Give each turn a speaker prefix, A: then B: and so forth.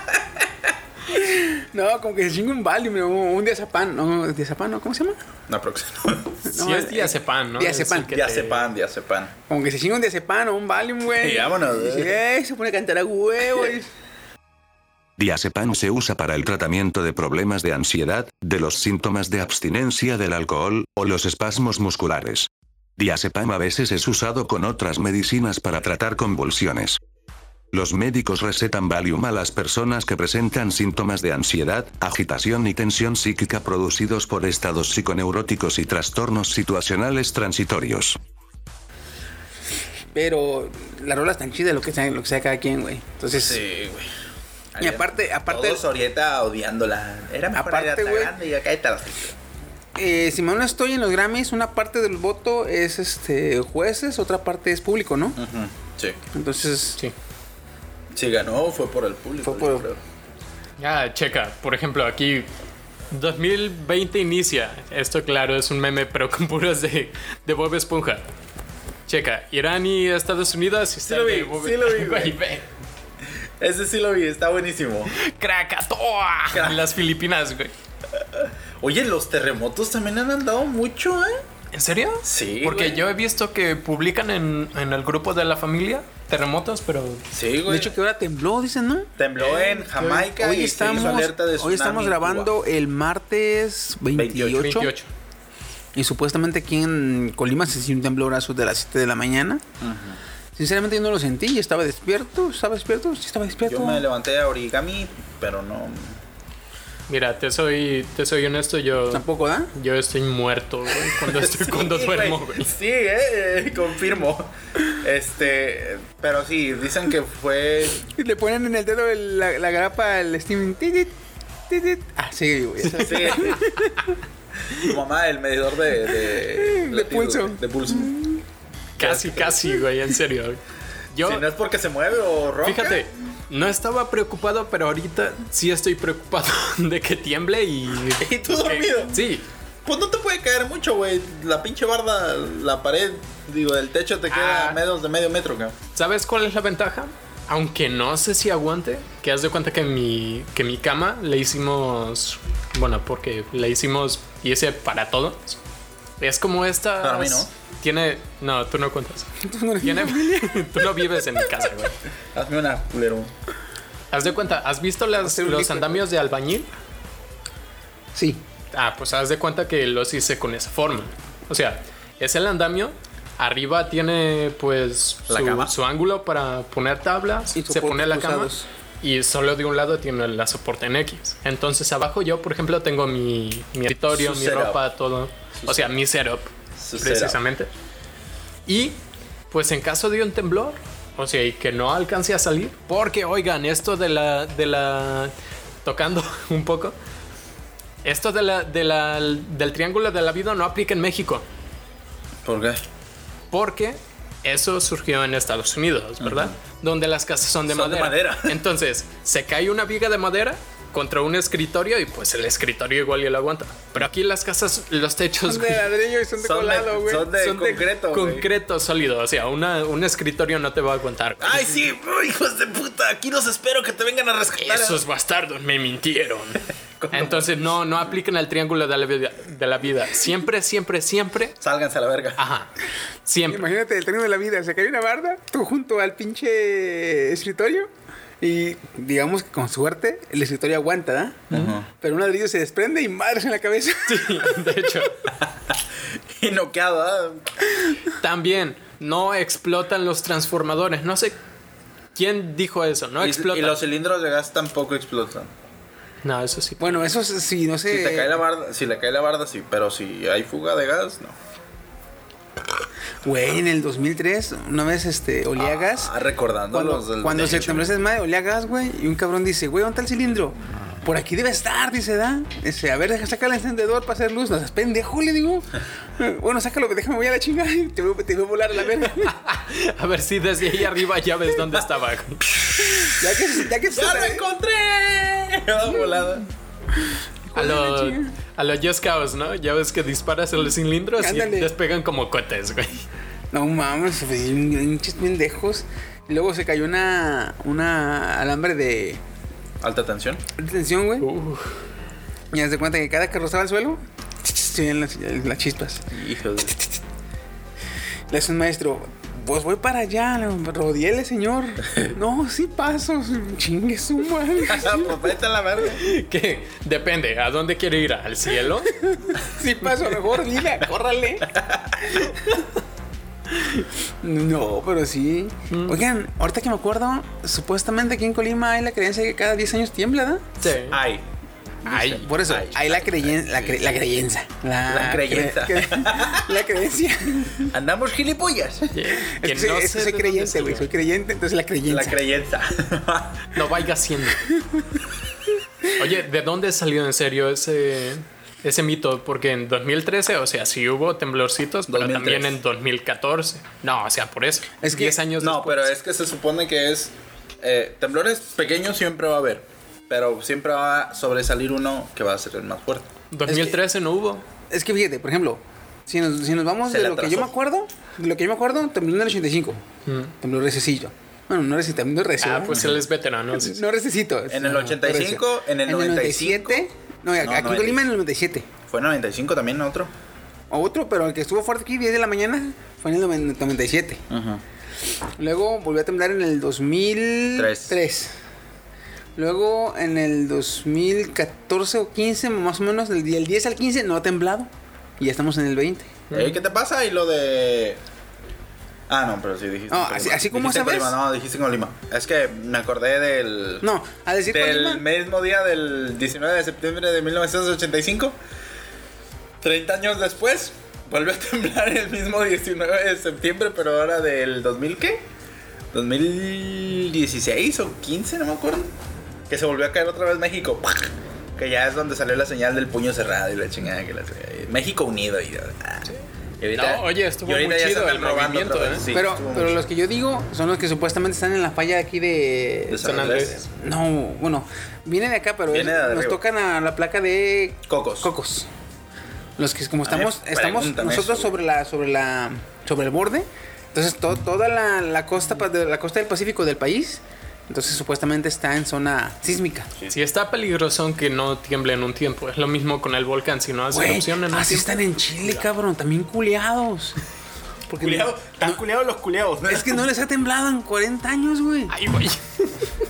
A: No, como que se chinga un Valium, no, un diazepam. No, diazepam, ¿no? ¿Cómo se llama?
B: No, próxima.
C: Si
A: No,
C: es diazepam, ¿no?
A: diazepam.
C: Es el que
B: ya
C: te-
B: sepan, ya sepan.
A: Como que se chinga un diazepam o un Valium, güey.
B: Y vámonos,
A: Y dice, "Ey, se pone a cantar a huevo. y-
D: Diazepam se usa para el tratamiento de problemas de ansiedad, de los síntomas de abstinencia del alcohol, o los espasmos musculares. Diazepam a veces es usado con otras medicinas para tratar convulsiones. Los médicos recetan Valium a las personas que presentan síntomas de ansiedad, agitación y tensión psíquica producidos por estados psiconeuróticos y trastornos situacionales transitorios.
A: Pero las rolas están chidas, lo que sea, lo que sea cada quien, güey. Entonces,
B: Sí, güey.
A: Y aparte- aparte-
B: Todos ahorita odiándola. Era mejor
A: Aparte,
B: aparte,
A: güey.
B: grande y acá está la
A: eh, si mal no estoy en los Grammys, una parte del voto es este jueces, otra parte es público, ¿no?
B: Sí.
A: Entonces,
C: Sí.
B: Si ganó, fue por el público.
A: Fue por-
B: yo creo.
C: Ya, checa. Por ejemplo, aquí 2020 inicia. Esto, claro, es un meme, pero con puras de, de Bob Esponja. Checa, Irán y Estados Unidos. Sí,
B: lo vi, sí lo vi, güey. Ese sí lo vi, está buenísimo.
C: Krakatoa.
B: Kra-
C: Las Filipinas, güey.
B: Oye, los terremotos también han andado mucho, ¿eh?
C: ¿En serio?
B: Sí,
C: Porque
B: güey.
C: yo he visto que publican en, en el grupo de la familia terremotos, pero
B: Sí, güey.
A: de hecho que ahora tembló, dicen, ¿no?
B: Tembló en Jamaica
A: Hoy
B: y
A: estamos,
B: se hizo alerta de
A: hoy
B: tsunami
A: estamos
B: en
A: grabando el martes 28,
C: 28.
A: y supuestamente aquí en Colima se sintió un temblorazo de las 7 de la mañana. Sinceramente yo no lo sentí, yo estaba despierto, estaba despierto, sí estaba
B: Cuba.
A: despierto.
B: Yo me levanté a origami, pero no.
C: Mira, te soy, te soy honesto, yo,
A: Tampoco, ¿da?
C: yo estoy muerto, güey, cuando, estoy, cuando
B: Sí,
C: duermo, güey.
B: Sí, eh, eh, confirmo. Este, pero sí, dicen que fue
A: Y le ponen en el dedo el- la, la grapa al Steam. Titit, titit. Ah, sí, güey. esa-
B: Sí. Tu mamá, el medidor de. De,
A: De
B: latido,
A: pulso. Mm.
B: De pulso.
C: Casi, casi, güey, en serio. Yo,
B: Si no es porque se mueve o roca.
C: fíjate, no estaba preocupado, pero ahorita sí estoy preocupado de que tiemble y...
B: Y tú dormido.
C: Sí.
B: Pues no te puede caer mucho, güey. La pinche barda, la pared, digo, el techo te queda
C: Ah.
B: a menos de medio metro, cabrón.
C: ¿Sabes cuál es la ventaja? Aunque no sé si aguante, que haz de cuenta que mi, que mi cama le hicimos. Bueno, porque le hicimos y ese para todos. Es como esta.
B: Para mí no.
C: Tiene. No, tú no cuentas.
A: no eres
C: Tiene- tú no vives en mi casa, güey.
B: Hazme una, culero.
C: Haz de cuenta, ¿has visto las-
A: Hacer un
C: los
A: disco.
C: andamios de albañil?
A: Sí.
C: Ah, pues haz de cuenta que los hice con esa forma. O sea, es el andamio. Arriba tiene pues
B: La
C: su,
B: cama.
C: su ángulo para poner tablas.
A: Y
C: se pone la cama.
A: soportes
C: Y solo de un lado tiene la soporte en X. Entonces abajo yo, por ejemplo, tengo mi, mi escritorio,
B: Su
C: mi
B: setup.
C: ropa, todo. O sea, mi setup.
B: Su
C: precisamente. Y pues en caso de un temblor, o sea, y que no alcance a salir, porque oigan, esto de la de la tocando un poco esto de la, de la- del triángulo de la vida no aplica en México,
B: ¿Por qué?
C: porque eso surgió en Estados Unidos, ¿verdad? Donde las casas son de
B: Son de
C: madera.
B: madera.
C: Entonces, se cae una viga de madera contra un escritorio y pues el escritorio igual ya lo aguanta. Pero aquí las casas, los techos
A: Son de
C: güey,
A: ladrillo y son de
B: Son de-
A: colado, güey.
B: son de- concreto, güey.
C: concreto sólido. O sea, una, un escritorio no te va a aguantar. güey.
B: ¡Ay, sí! ¡Hijos de puta! Aquí los espero que te vengan a rescatar.
C: Esos bastardos me mintieron. Entonces, no, no apliquen el triángulo de la vida. De la vida. Siempre, siempre, siempre.
B: Sálganse a la verga.
C: Ajá. Siempre.
A: Imagínate el término de la vida. Se cae una barda, tú junto al pinche escritorio. Y digamos que con suerte el escritorio aguanta, ¿da? Pero un ladrillo se desprende y madres en la cabeza.
C: Sí, de hecho.
B: Y noqueado, ¿ah?
C: También no explotan los transformadores. No sé quién dijo eso. No
B: y,
C: explotan.
B: y los cilindros de gas tampoco explotan.
C: No, eso sí.
A: Bueno, eso es- sí, no sé.
B: Si te cae la barda, si le cae la barda, sí. Pero si hay fuga de gas, no.
A: Güey, en el 2003, una vez este, olía a gas.
B: Ah, recordando
A: Cuando,
B: los del
A: cuando se
B: techo.
A: tembló ese madre, olía a gas, güey. Y un cabrón dice, güey, ¿dónde está el cilindro? Por aquí debe estar, dice, da. Dice, a ver, deja sacar el encendedor para hacer luz. No seas pendejo, le digo. bueno, sácalo, déjame voy a la chingada y te voy, te voy a volar a la verga.
C: A ver si desde ahí arriba ya ves dónde estaba. güey.
A: ya que, ya que
B: ¡Ya lo encontré! Quedó volada.
C: A los
A: de la chica.
C: a los Just Cause, ¿no? Ya ves que disparas en los cilindros
A: Ándale.
C: y despegan como cohetes, güey.
A: No mames, güey, pinches pendejos. Y luego se cayó una, una alambre de
B: Alta tensión.
A: de tensión, güey.
C: Uf.
A: Y haz de cuenta que cada que rozaba el suelo, se veían las, las chispas.
B: Hijo de.
A: Le hace un maestro, pues voy para allá, rodiele, señor. no, sí paso, chingue su madre.
B: pues vete a la verga.
C: Que depende, ¿a dónde quiere ir? ¿Al cielo?
A: sí paso, mejor dile, córrale. No, pero sí. Oigan, ahorita que me acuerdo, supuestamente aquí en Colima hay la creencia de que cada 10 años tiembla, ¿verdad?
C: Sí.
B: Ay.
C: Ay,
A: Por eso,
B: Ay,
A: hay la, creyen- la, cre- la creencia. La,
B: La creencia.
A: cre- cre- la creencia.
B: Andamos gilipollas.
C: que
A: Es que, soy- es que
C: sé
A: soy
C: de dónde
A: creyente,
C: salió.
A: güey. Soy creyente, entonces la creencia.
B: La creyenta.
C: Lo vaya haciendo. Oye, ¿de dónde salió en serio ese, ese mito? Porque en 2013, o sea, sí hubo temblorcitos, pero
B: 2003.
C: también en 2014. No, o sea, por eso.
A: Es que-
C: 10 años
B: No,
C: después.
B: pero es que se supone que es. eh, temblores pequeños siempre va a haber. Pero siempre va a sobresalir uno que va a ser el más fuerte.
C: 2013 no hubo.
A: Es que fíjate, por ejemplo, si nos, si nos vamos
B: Se
A: de
B: la
A: lo que yo me
B: atrasó.
A: acuerdo, de lo que yo me acuerdo, tembló en el 85. Tembló rececillo. Bueno, no rececillo, tembló recio.
C: Ah,
A: ¿no?
C: pues él es veterano. sí, sí.
A: No rececito.
B: En el 85, en el
A: 97. No,
B: No,
A: aquí en
B: 90.
A: Colima en el 97.
B: Fue 95 también otro.
A: O otro, pero el que estuvo fuerte aquí 10 de la mañana fue en el 90 97. Luego volvió a temblar en el 2003. Luego en el 2014 o 15, más o menos, del del 10 al 15 no ha temblado. Y ya estamos en el 20.
B: Eh, ¿Qué te pasa? Y lo de. Ah, no, pero sí dijiste.
A: No,
B: con
A: así-
B: lima.
A: así como
B: Dijiste
A: esa
B: con
A: vez.
B: lima, No, dijiste con lima. Es que me acordé del.
A: No, a decir con
B: Del
A: Lima.
B: mismo día del 19 de septiembre de 1985. 30 años después, vuelve a temblar el mismo 19 de septiembre, pero ahora del 2000, ¿qué? 2016 o 15, no me acuerdo. Que se volvió a caer otra vez México. ¡pac! Que ya es donde salió la señal del puño cerrado y la chingada que la México unido y, ah. Y ahorita-
C: No, oye, estuvo
B: y ahorita
C: muy
B: ya se
C: chido
B: andan
C: el
B: robando
C: movimiento,
B: otra vez.
C: ¿eh?
B: Sí,
A: pero
B: estuvo
A: pero
B: muy
A: los que yo digo son los que supuestamente están en la falla aquí de.
B: chido.
C: San Andrés.
A: No, bueno, viene de acá, pero
B: Viene de
A: es- nos
B: arriba.
A: tocan a la placa de
B: Cocos.
A: Cocos. Los que como
B: A ver,
A: estamos, estamos
B: pregúntame
A: nosotros
B: eso,
A: sobre la, sobre la, sobre el borde. Entonces to- toda la, la costa pa- de la costa del Pacífico del país, entonces supuestamente está en zona sísmica.
C: Si está peligroso que no tiemble en un tiempo. Es lo mismo con el volcán, si Pues no hace
A: Güey,
C: erupción en un
A: así
C: tiempo.
A: están en Chile, cabrón, también culeados. Porque
B: Culeado, tan culeados los culeados.
A: es que no les ha temblado en 40 años, güey.
C: Ay, güey.